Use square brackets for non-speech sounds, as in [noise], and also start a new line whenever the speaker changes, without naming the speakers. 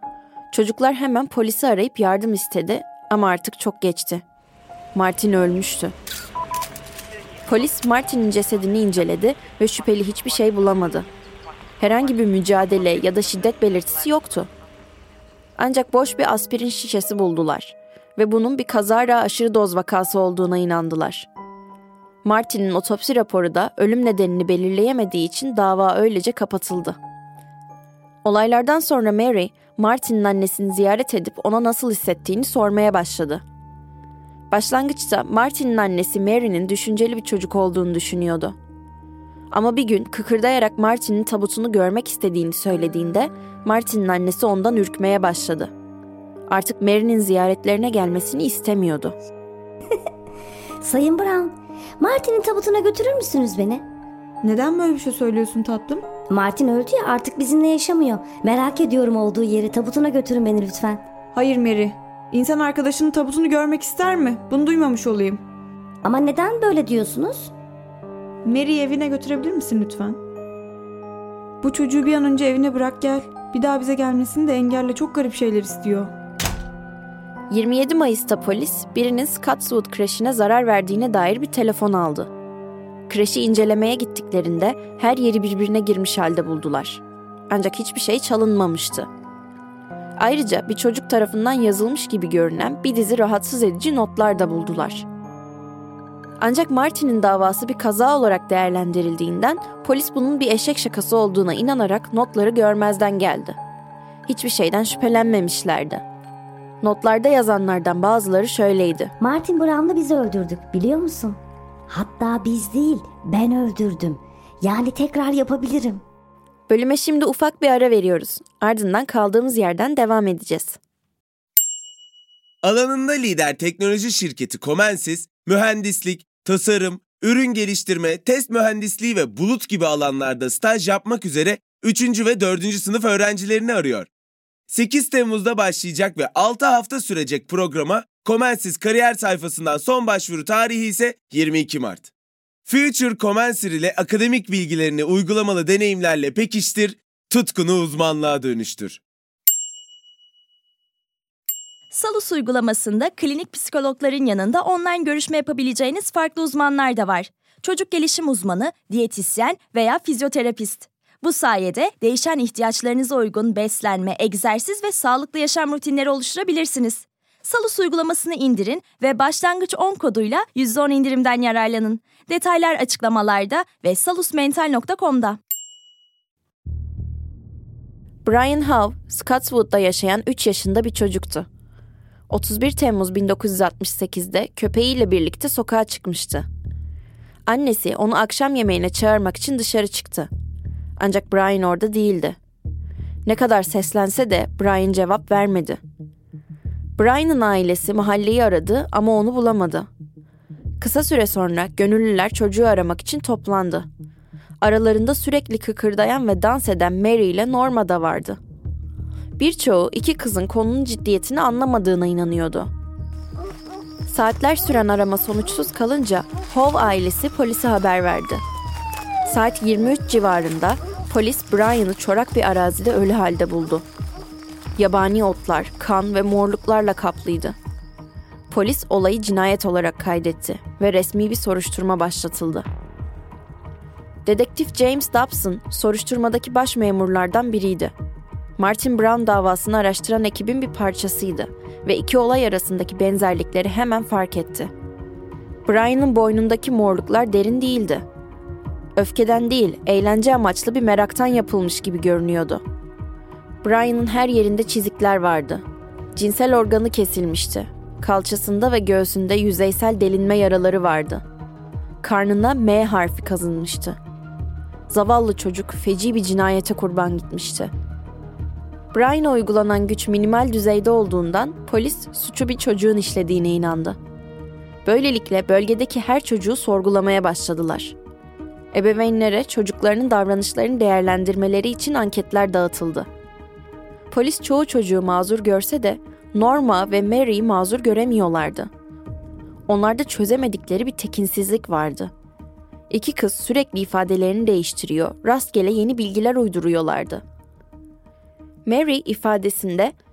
Çocuklar hemen polisi arayıp yardım istedi ama artık çok geçti. Martin ölmüştü. Polis Martin'in cesedini inceledi ve şüpheli hiçbir şey bulamadı. Herhangi bir mücadele ya da şiddet belirtisi yoktu. Ancak boş bir aspirin şişesi buldular ve bunun bir kazara aşırı doz vakası olduğuna inandılar. Martin'in otopsi raporu da ölüm nedenini belirleyemediği için dava öylece kapatıldı. Olaylardan sonra Mary, Martin'in annesini ziyaret edip ona nasıl hissettiğini sormaya başladı. Başlangıçta Martin'in annesi Mary'nin düşünceli bir çocuk olduğunu düşünüyordu. Ama bir gün kıkırdayarak Martin'in tabutunu görmek istediğini söylediğinde Martin'in annesi ondan ürkmeye başladı. Artık Mary'nin ziyaretlerine gelmesini istemiyordu. [laughs]
Sayın Brown, Martin'in tabutuna götürür müsünüz beni?
Neden böyle bir şey söylüyorsun tatlım?
Martin öldü ya artık bizimle yaşamıyor. Merak ediyorum olduğu yeri tabutuna götürün beni lütfen.
Hayır Mary. İnsan arkadaşının tabutunu görmek ister mi? Bunu duymamış olayım.
Ama neden böyle diyorsunuz?
Mary'i evine götürebilir misin lütfen? Bu çocuğu bir an önce evine bırak gel. Bir daha bize gelmesini de engelle çok garip şeyler istiyor.
27 Mayıs'ta polis birinin Scotswood kreşine zarar verdiğine dair bir telefon aldı. Kreşi incelemeye gittiklerinde her yeri birbirine girmiş halde buldular. Ancak hiçbir şey çalınmamıştı. Ayrıca bir çocuk tarafından yazılmış gibi görünen bir dizi rahatsız edici notlar da buldular. Ancak Martin'in davası bir kaza olarak değerlendirildiğinden polis bunun bir eşek şakası olduğuna inanarak notları görmezden geldi. Hiçbir şeyden şüphelenmemişlerdi. Notlarda yazanlardan bazıları şöyleydi.
Martin Brown'la bizi öldürdük biliyor musun? Hatta biz değil ben öldürdüm. Yani tekrar yapabilirim.
Bölüme şimdi ufak bir ara veriyoruz. Ardından kaldığımız yerden devam edeceğiz.
Alanında lider teknoloji şirketi Comensis, mühendislik, tasarım, ürün geliştirme, test mühendisliği ve bulut gibi alanlarda staj yapmak üzere 3. ve 4. sınıf öğrencilerini arıyor. 8 Temmuz'da başlayacak ve 6 hafta sürecek programa Comensis kariyer sayfasından son başvuru tarihi ise 22 Mart. Future Commencer ile akademik bilgilerini uygulamalı deneyimlerle pekiştir, tutkunu uzmanlığa dönüştür.
Salus uygulamasında klinik psikologların yanında online görüşme yapabileceğiniz farklı uzmanlar da var. Çocuk gelişim uzmanı, diyetisyen veya fizyoterapist. Bu sayede değişen ihtiyaçlarınıza uygun beslenme, egzersiz ve sağlıklı yaşam rutinleri oluşturabilirsiniz. Salus uygulamasını indirin ve başlangıç 10 koduyla %10 indirimden yararlanın. Detaylar açıklamalarda ve salusmental.com'da.
Brian Howe, Scotswood'da yaşayan 3 yaşında bir çocuktu. 31 Temmuz 1968'de köpeğiyle birlikte sokağa çıkmıştı. Annesi onu akşam yemeğine çağırmak için dışarı çıktı. Ancak Brian orada değildi. Ne kadar seslense de Brian cevap vermedi. Brian'ın ailesi mahalleyi aradı ama onu bulamadı. Kısa süre sonra gönüllüler çocuğu aramak için toplandı. Aralarında sürekli kıkırdayan ve dans eden Mary ile Norma da vardı. Birçoğu iki kızın konunun ciddiyetini anlamadığına inanıyordu. Saatler süren arama sonuçsuz kalınca Hove ailesi polise haber verdi. Saat 23 civarında polis Brian'ı çorak bir arazide ölü halde buldu. Yabani otlar, kan ve morluklarla kaplıydı. Polis olayı cinayet olarak kaydetti ve resmi bir soruşturma başlatıldı. Dedektif James Dobson soruşturmadaki baş memurlardan biriydi. Martin Brown davasını araştıran ekibin bir parçasıydı ve iki olay arasındaki benzerlikleri hemen fark etti. Brian'ın boynundaki morluklar derin değildi. Öfkeden değil, eğlence amaçlı bir meraktan yapılmış gibi görünüyordu. Brian'ın her yerinde çizikler vardı. Cinsel organı kesilmişti. Kalçasında ve göğsünde yüzeysel delinme yaraları vardı. Karnına M harfi kazınmıştı. Zavallı çocuk feci bir cinayete kurban gitmişti. Brian'a uygulanan güç minimal düzeyde olduğundan polis suçu bir çocuğun işlediğine inandı. Böylelikle bölgedeki her çocuğu sorgulamaya başladılar. Ebeveynlere çocuklarının davranışlarını değerlendirmeleri için anketler dağıtıldı. Polis çoğu çocuğu mazur görse de Norma ve Mary'i mazur göremiyorlardı. Onlarda çözemedikleri bir tekinsizlik vardı. İki kız sürekli ifadelerini değiştiriyor, rastgele yeni bilgiler uyduruyorlardı. Mary ifadesinde